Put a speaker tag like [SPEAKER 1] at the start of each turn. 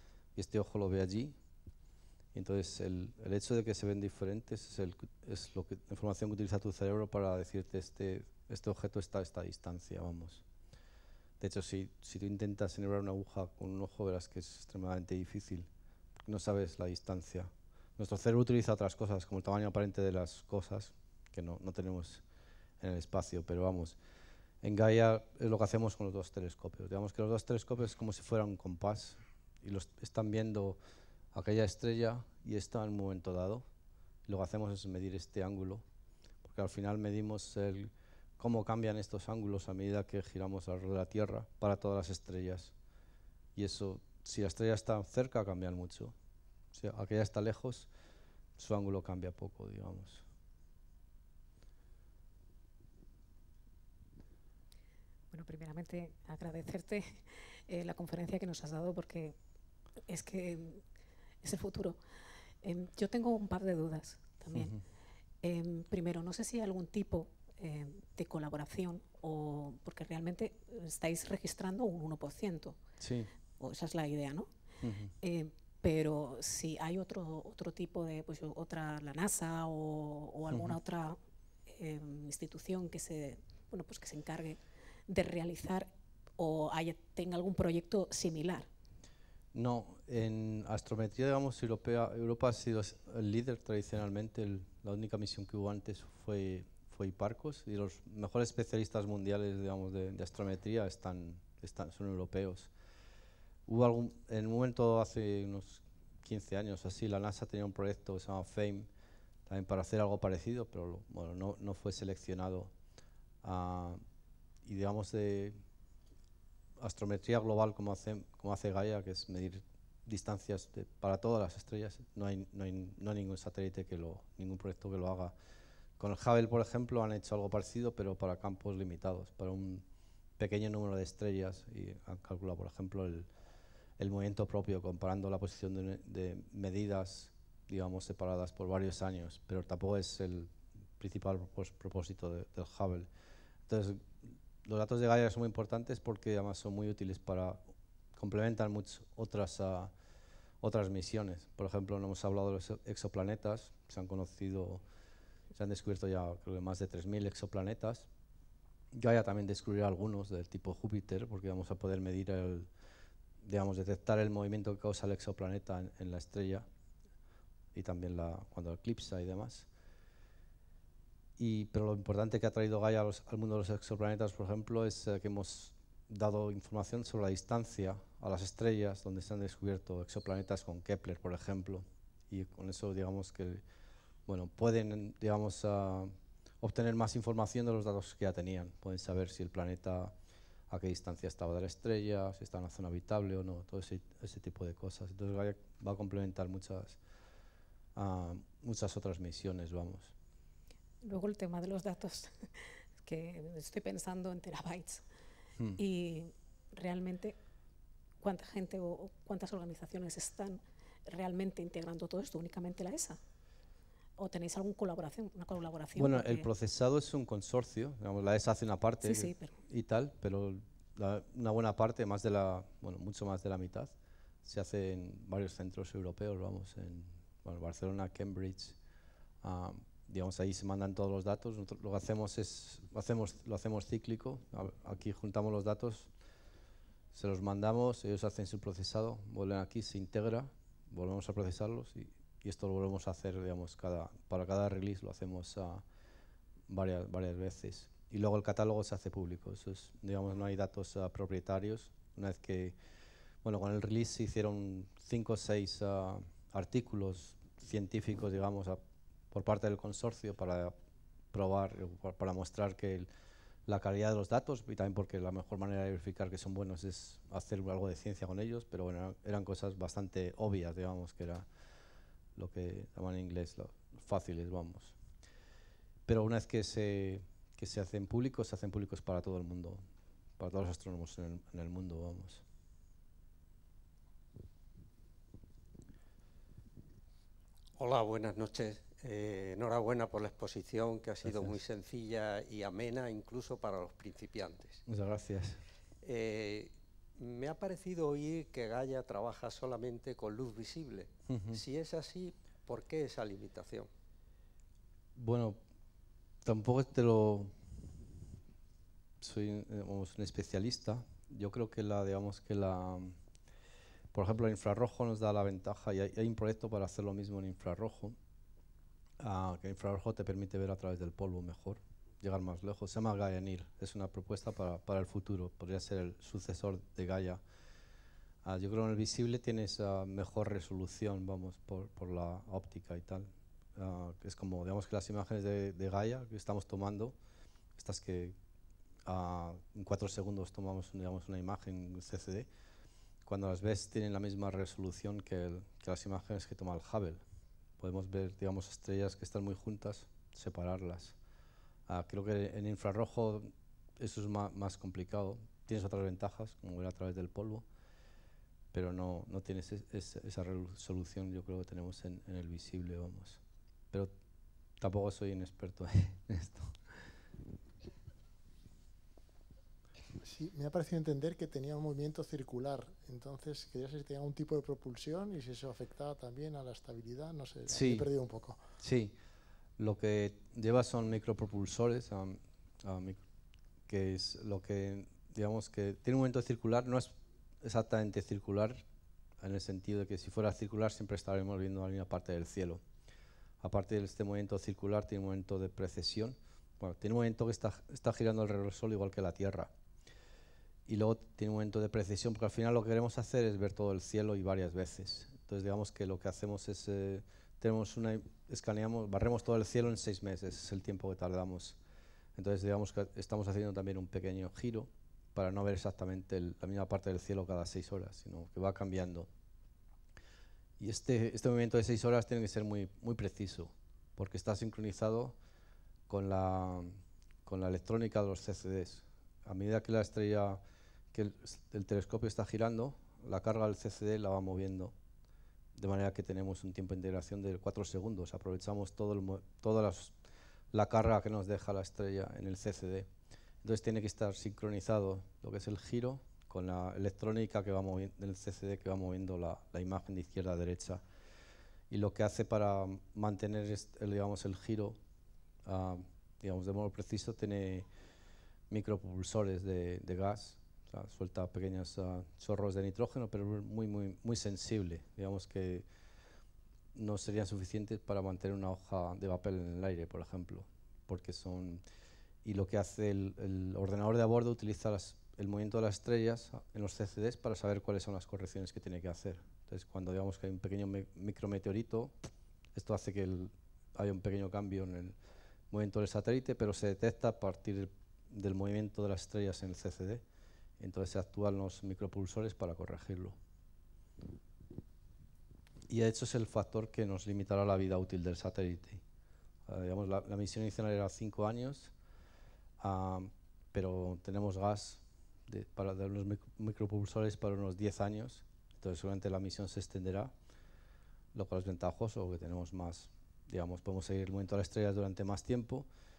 [SPEAKER 1] y este ojo lo ve allí. Entonces el, hecho de que se ven diferentes es, lo que, la información que utiliza tu cerebro para decirte este, este objeto está a esta distancia, vamos. De hecho, si, si tú intentas enhebrar una aguja con un ojo, verás que es extremadamente difícil, no sabes la distancia. Nuestro cerebro utiliza otras cosas, como el tamaño aparente de las cosas, que no, no tenemos en el espacio, pero vamos, en Gaia es lo que hacemos con los dos telescopios. Digamos que los dos telescopios es como si fueran un compás y los están viendo aquella estrella y está en un momento dado. Lo que hacemos es medir este ángulo, porque al final medimos cómo cambian estos ángulos a medida que giramos alrededor de la Tierra para todas las estrellas. Y eso, si la estrella está cerca, cambian mucho. Si aquella está lejos, su ángulo cambia poco, digamos.
[SPEAKER 2] Bueno, primeramente agradecerte eh, la conferencia que nos has dado porque es que es el futuro. Em, yo tengo un par de dudas también. Em, primero, no sé si hay algún tipo em, de colaboración o porque realmente estáis registrando un 1%,
[SPEAKER 1] Sí.
[SPEAKER 2] o esa es la idea, ¿no? Eh, pero si hay otro, otro tipo de, pues otra, la NASA o, o alguna otra eh, institución que se, bueno, pues que se encargue de realizar o haya, tenga algún proyecto similar.
[SPEAKER 1] No, en astrometría, digamos, europea, Europa ha sido el líder tradicionalmente. el- la única misión que hubo antes fue, fue Hiparcos y los mejores especialistas mundiales, digamos, de, de astrometría están, están, son europeos. Hubo algún, en un momento hace unos 15 años así, la NASA tenía un proyecto que se llama FAME, también para hacer algo parecido, pero bueno, no, no fue seleccionado. Ah, y digamos de astrometría global como hace, como hace Gaia, que es medir distancias de- para todas las estrellas, no hay, no, hay, no hay ningún satélite que lo, ningún proyecto que lo haga. Con el Hubble, por ejemplo, han hecho algo parecido, pero para campos limitados, para un pequeño número de estrellas y han calculado, por ejemplo, el, el movimiento propio, comparando la posición de, de medidas, digamos, separadas por varios años, pero tampoco es el principal propós- propósito de- del Hubble. Entonces, los datos de Gaia son muy importantes porque además son muy útiles para complementan muchas otras ah, otras misiones. Por ejemplo, no hemos hablado de los exoplanetas, se han conocido, se han descubierto ya creo que más de 3.000 exoplanetas. Gaia también descubrirá algunos del tipo Júpiter porque vamos a poder medir el, digamos, detectar el movimiento que causa el exoplaneta en, en la estrella y también la, cuando eclipsa y demás. Y, pero lo importante que ha traído Gaia al mundo de los exoplanetas, por ejemplo, es eh, que hemos dado información sobre la distancia a las estrellas donde se han descubierto exoplanetas con Kepler, por ejemplo. Y con eso, digamos que, bueno, pueden, digamos, ah, obtener más información de los datos que ya tenían. Pueden saber si el planeta a qué distancia estaba de la estrella, si está en una zona habitable o no, todo ese, tipo de cosas. Entonces Gaia va a complementar muchas, ah, muchas otras misiones, vamos.
[SPEAKER 2] Luego el tema de los datos, que estoy pensando en terabytes.
[SPEAKER 1] Hmm.
[SPEAKER 2] Y realmente, ¿cuánta gente o o cuántas organizaciones están realmente integrando todo esto? ¿Únicamente la ESA? ¿O tenéis alguna colaboración? Una colaboración
[SPEAKER 1] Bueno, el procesado es un consorcio, digamos, la ESA hace una parte
[SPEAKER 2] Sí, sí, pero
[SPEAKER 1] y tal, pero la- una buena parte, más de la, bueno, mucho más de la mitad, se hace en varios centros europeos, vamos, en bueno, Barcelona, Cambridge, ah, digamos, ahí se mandan todos los datos. Nosotros lo que hacemos es, lo hacemos, lo hacemos cíclico, aquí juntamos los datos, se los mandamos, ellos hacen su procesado, vuelven aquí, se integra, volvemos a procesarlos y, y esto lo volvemos a hacer, digamos, cada, para cada release lo hacemos ah, varias, varias veces. Y luego el catálogo se hace público, eso es, digamos, no hay datos ah, propietarios. Una vez que, bueno, con el release se hicieron cinco o seis ah, artículos científicos, digamos, a- por parte del consorcio para probar, pa- para mostrar que la calidad de los datos y también porque la mejor manera de verificar que son buenos es hacer algo de ciencia con ellos, pero bueno, eran cosas bastante obvias, digamos, que era lo que llaman en inglés lo fáciles, vamos. Pero una vez que se, que se hacen públicos, se hacen públicos para todo el mundo, para todos los astrónomos en el, en el mundo, vamos.
[SPEAKER 3] Hola, buenas noches. Eh, enhorabuena por la exposición, que ha sido
[SPEAKER 1] Gracias.
[SPEAKER 3] muy sencilla y amena, incluso para los principiantes.
[SPEAKER 1] Muchas gracias.
[SPEAKER 3] Eh, me ha parecido oír que Gaia trabaja solamente con luz visible. Si es así, ¿por qué esa limitación?
[SPEAKER 1] Bueno, tampoco te lo soy digamos, un especialista. Yo creo que la, digamos que la, por ejemplo, el infrarrojo nos da la ventaja y hay, hay un proyecto para hacer lo mismo en infrarrojo. Ah, que infrarrojo te permite ver a través del polvo mejor, llegar más lejos. Se llama Gaia NIR. Es una propuesta para, para el futuro. Podría ser el sucesor de Gaia. Ah, yo creo que en el visible tienes ah, mejor resolución, vamos, por, por la óptica y tal. Ah, es como, digamos que las imágenes de, de Gaia que estamos tomando, estas que en cuatro segundos tomamos digamos, una imagen en CCD, cuando las ves tienen la misma resolución que, que las imágenes que toma el Hubble. Podemos ver, digamos, estrellas que están muy juntas, separarlas. Ah, creo que en infrarrojo eso es más complicado. Tienes otras ventajas, como ver a través del polvo, pero no, no tienes es- es- esa resolución, yo creo que tenemos en, en el visible, vamos. Pero tampoco soy un experto en esto.
[SPEAKER 4] Sí, me ha parecido entender que tenía un movimiento circular. Entonces, quería saber si tenía algún tipo de propulsión y si eso afectaba también a la estabilidad. No sé,
[SPEAKER 1] Sí.
[SPEAKER 4] he perdido un poco.
[SPEAKER 1] Sí, lo que lleva son micropropulsores, que es lo que, digamos que tiene un movimiento circular, no es exactamente circular, en el sentido de que si fuera circular siempre estaríamos viendo la misma parte del cielo. Aparte de este movimiento circular, tiene un movimiento de precesión. Bueno, tiene un movimiento que está, está girando alrededor del Sol igual que la Tierra. Y luego tiene un momento de precisión, porque al final lo que queremos hacer es ver todo el cielo y varias veces. Entonces, digamos que lo que hacemos es, eh, tenemos una, escaneamos, barremos todo el cielo en seis meses, es el tiempo que tardamos. Entonces, digamos que estamos haciendo también un pequeño giro para no ver exactamente el- la misma parte del cielo cada seis horas, sino que va cambiando. Y este, este movimiento de seis horas tiene que ser muy, muy preciso, porque está sincronizado con la, con la electrónica de los CCDs. A medida que la estrella, que el, el telescopio está girando, la carga del CCD la va moviendo, de manera que tenemos un tiempo de integración de 4 segundos. Aprovechamos todo el, toda las- la carga que nos deja la estrella en el CCD. Entonces tiene que estar sincronizado lo que es el giro con la electrónica que va moviendo, del CCD que va moviendo la, la imagen de izquierda a derecha. Y lo que hace para mantener el, digamos, el giro ah, digamos, de modo preciso tiene micropulsores de, de gas, suelta pequeños ah, chorros de nitrógeno, pero muy, muy, muy sensible. Digamos que no serían suficientes para mantener una hoja de papel en el aire, por ejemplo, porque son... Y lo que hace el, el ordenador de a bordo utiliza las- el movimiento de las estrellas en los CCDs para saber cuáles son las correcciones que tiene que hacer. Entonces, cuando digamos que hay un pequeño me- micrometeorito, esto hace que el- haya un pequeño cambio en el movimiento del satélite, pero se detecta a partir del movimiento de las estrellas en el CCD. Entonces se actúan los micropulsores para corregirlo. Y de hecho es el factor que nos limitará la vida útil del satélite. Ah, digamos, la, la misión inicial era cinco años, ah, pero tenemos gas de- para de los mic- micropulsores para unos 10 años. Entonces seguramente la misión se extenderá, lo cual es ventajoso, porque tenemos más, digamos, podemos seguir de las estrellas durante más tiempo,